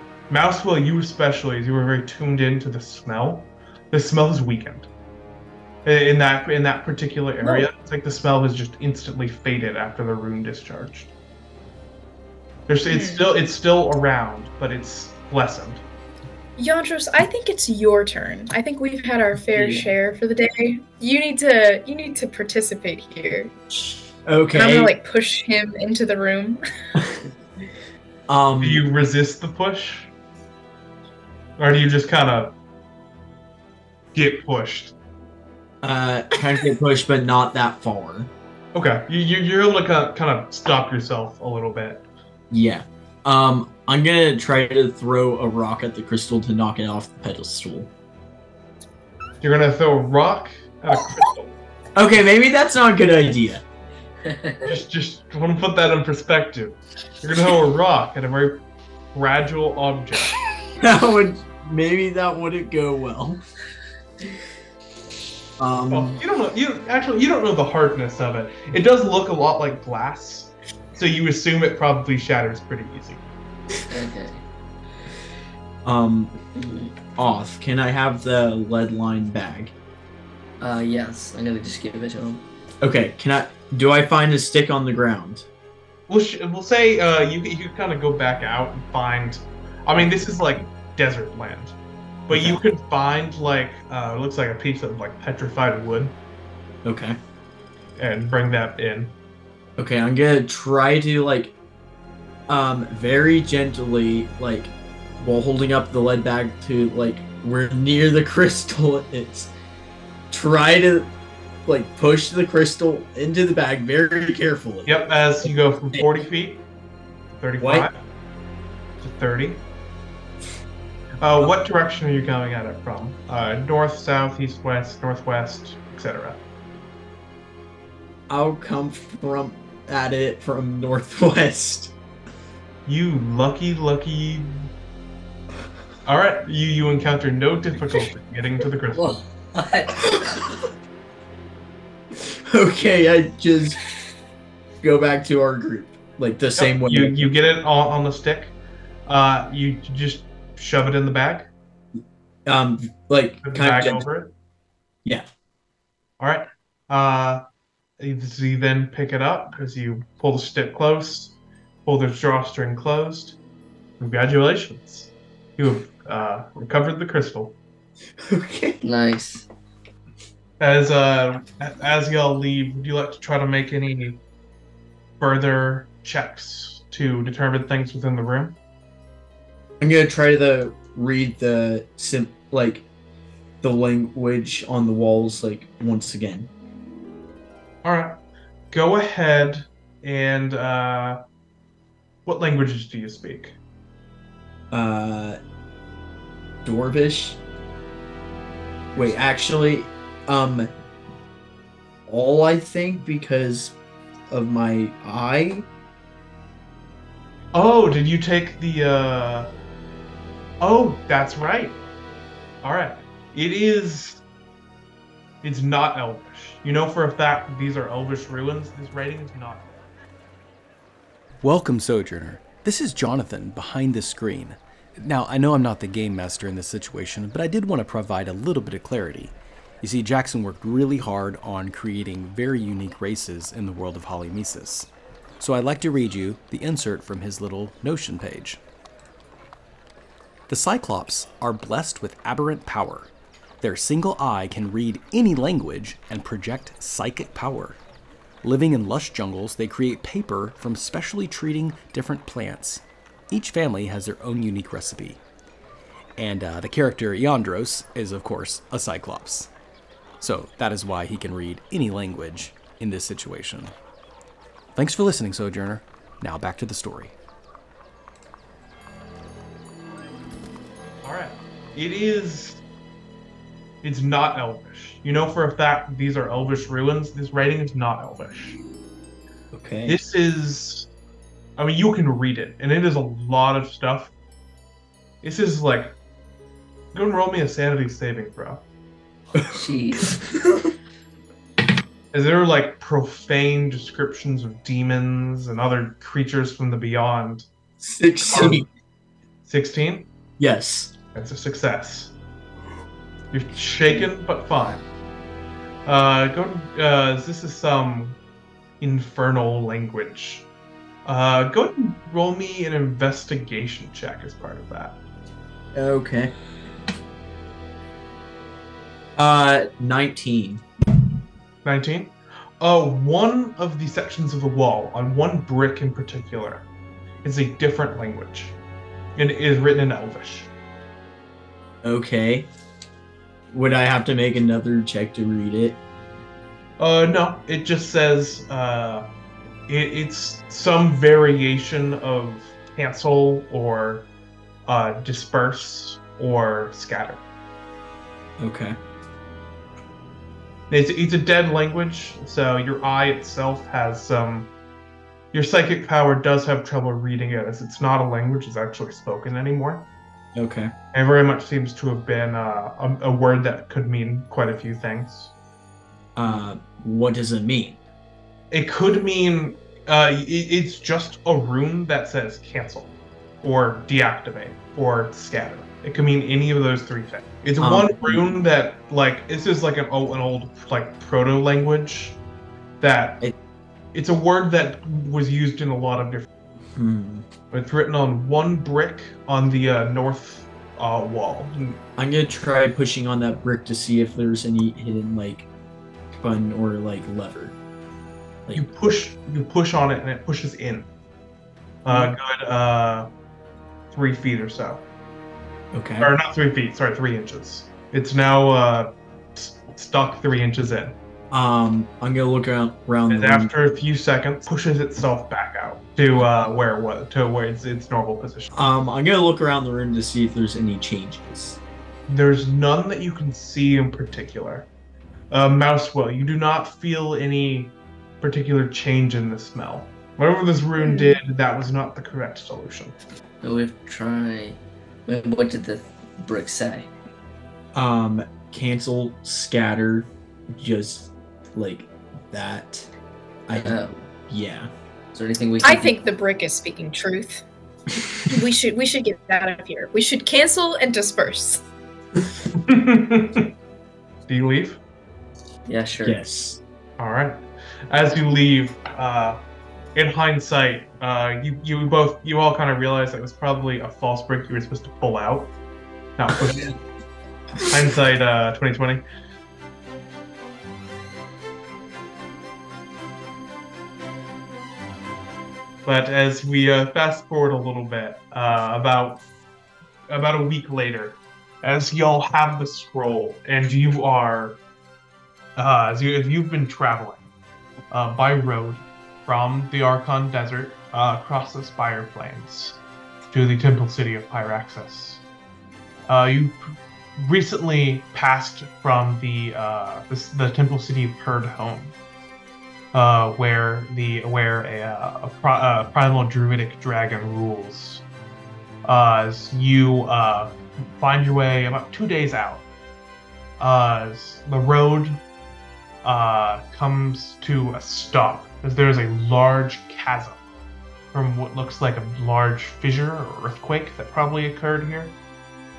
Mousewell, you especially, as you were very tuned into the smell, the smell is weakened. In that in that particular area, it's like the smell has just instantly faded after the rune discharged. There's, it's Hmm. still it's still around, but it's lessened. Yandros, I think it's your turn. I think we've had our fair Yeah. share for the day. You need to you need to participate here. Okay. And I'm gonna like push him into the room. um. Do you resist the push, or do you just kind of get pushed? uh, kind of get pushed, but not that far. Okay, you, you you're able to kind kind of stop yourself a little bit. Yeah. Um. I'm gonna try to throw a rock at the crystal to knock it off the pedestal. You're gonna throw a rock at a crystal. Okay, maybe that's not a good idea. just just want to put that in perspective. You're gonna throw a rock at a very fragile object. That would maybe that wouldn't go well. Um. Well, you don't know. You actually you don't know the hardness of it. It does look a lot like glass, so you assume it probably shatters pretty easy. Okay. Um. Off. Can I have the lead line bag? Uh, yes. I'm gonna just give it to him. Okay. Can I? Do I find a stick on the ground? We'll sh- we'll say uh, you you kind of go back out and find. I mean, this is like desert land, but you could find like uh, looks like a piece of like petrified wood Okay. and bring that in. Okay, I'm gonna try to like, um, very gently, like, while holding up the lead bag to like where near the crystal is, try to like push the crystal into the bag very carefully. Yep, as you go from 40 feet, 35 What? to 30. Uh, what direction are you going at it from? Uh, north, south, east, west, northwest, etc. I'll come from at it from northwest. You lucky, lucky. All right, you you encounter no difficulty getting to the crystal. What? okay, I just go back to our group like the same way. You you get it all on the stick. Uh, you just shove it in the bag. um like Put the kind bag of over it. Yeah. All right. Uh, you then pick it up as you pull the stick close, pull the drawstring closed. Congratulations, you have uh, recovered the crystal. okay. nice. As uh, as y'all leave, would you like to try to make any further checks to determine things within the room? I'm gonna try to read the sim like the language on the walls like once again. All right. Go ahead and uh, what languages do you speak? Uh Dwarvish. Wait, actually, um all I think because of my eye. Oh, did you take the uh Oh, that's right. All right. It is it's not elvish. You know for a fact these are elvish ruins. This writing is not. Welcome, Sojourner. This is Jonathan behind the screen. Now, I know I'm not the game master in this situation, but I did want to provide a little bit of clarity. You see, Jackson worked really hard on creating very unique races in the world of Holymesis. So I'd like to read you the insert from his little Notion page. The Cyclops are blessed with aberrant power. Their single eye can read any language and project psychic power. Living in lush jungles, they create paper from specially treating different plants. Each family has their own unique recipe. And uh, the character Iandros is, of course, a Cyclops. So that is why he can read any language in this situation. Thanks for listening, Sojourner. Now back to the story. All right. It is it's not elvish. You know for a fact these are elvish ruins. This writing is not elvish. Okay. This is I mean you can read it and it is a lot of stuff. This is like go and roll me a sanity saving throw. Jeez. Is there like profane descriptions of demons and other creatures from the beyond? 16. 16? Yes. That's a success. You're shaken, but fine. Uh, go. Uh, this is some infernal language. Uh, go ahead and roll me an investigation check as part of that. Okay. Uh 19. 19. Uh, one of the sections of the wall, on one brick in particular, is a different language. And it is written in Elvish. Okay. Would I have to make another check to read it? Uh, no, it just says uh, it, it's some variation of cancel or uh, disperse or scatter. Okay. It's, it's a dead language, so your eye itself has some. Your psychic power does have trouble reading it, as it's not a language that's actually spoken anymore. Okay. It very much seems to have been uh, a, a word that could mean quite a few things. Uh what does it mean? It could mean uh, it, it's just a rune that says cancel, or deactivate, or scatter. It could mean any of those three things. It's Um, one rune that, like, this is like an old, an old like proto language that It- it's a word that was used in a lot of different. Hmm. It's written on one brick on the uh, north uh, wall. I'm gonna try pushing on that brick to see if there's any hidden like button or like lever. You push, you push on it, and it pushes in. Uh, good, uh, three feet or so. Okay. or not three feet. Sorry, three inches. It's now uh, stuck three inches in, Um, I'm gonna look around and after a few seconds, pushes itself back out to uh, where it was to where it's its normal position. Um, I'm gonna look around the room to see if there's any changes. There's none that you can see in particular. Uh, Mousewell, you do not feel any particular change in the smell. Whatever this rune Hmm. did, that was not the correct solution. So we have to try. Wait, What did the brick say? Um, cancel, scatter, just like that. I Uh, yeah. Is there anything we can I do? think the brick is speaking truth. we should we should get out of here. We should cancel and disperse. Do you leave? Yeah, sure. Yes. All right. As you leave, uh, in hindsight, uh, you you both you all kind of realize that it was probably a false brick you were supposed to pull out, not push in. hindsight, uh, 2020. But as we uh, fast forward a little bit, uh, about about a week later, as y'all have the scroll and you are uh, as you, if you've been traveling uh, by road from the Archon Desert uh, across the Spire Plains to the Temple City of Pyraxis, uh, you recently passed from the this, the Temple City of Perd Home, uh, where the where a, uh, a, pri- uh primal druidic dragon rules. Uh, as you uh, find your way about two days out, uh, the road comes to a stop as there is a large chasm from what looks like a large fissure or earthquake that probably occurred here.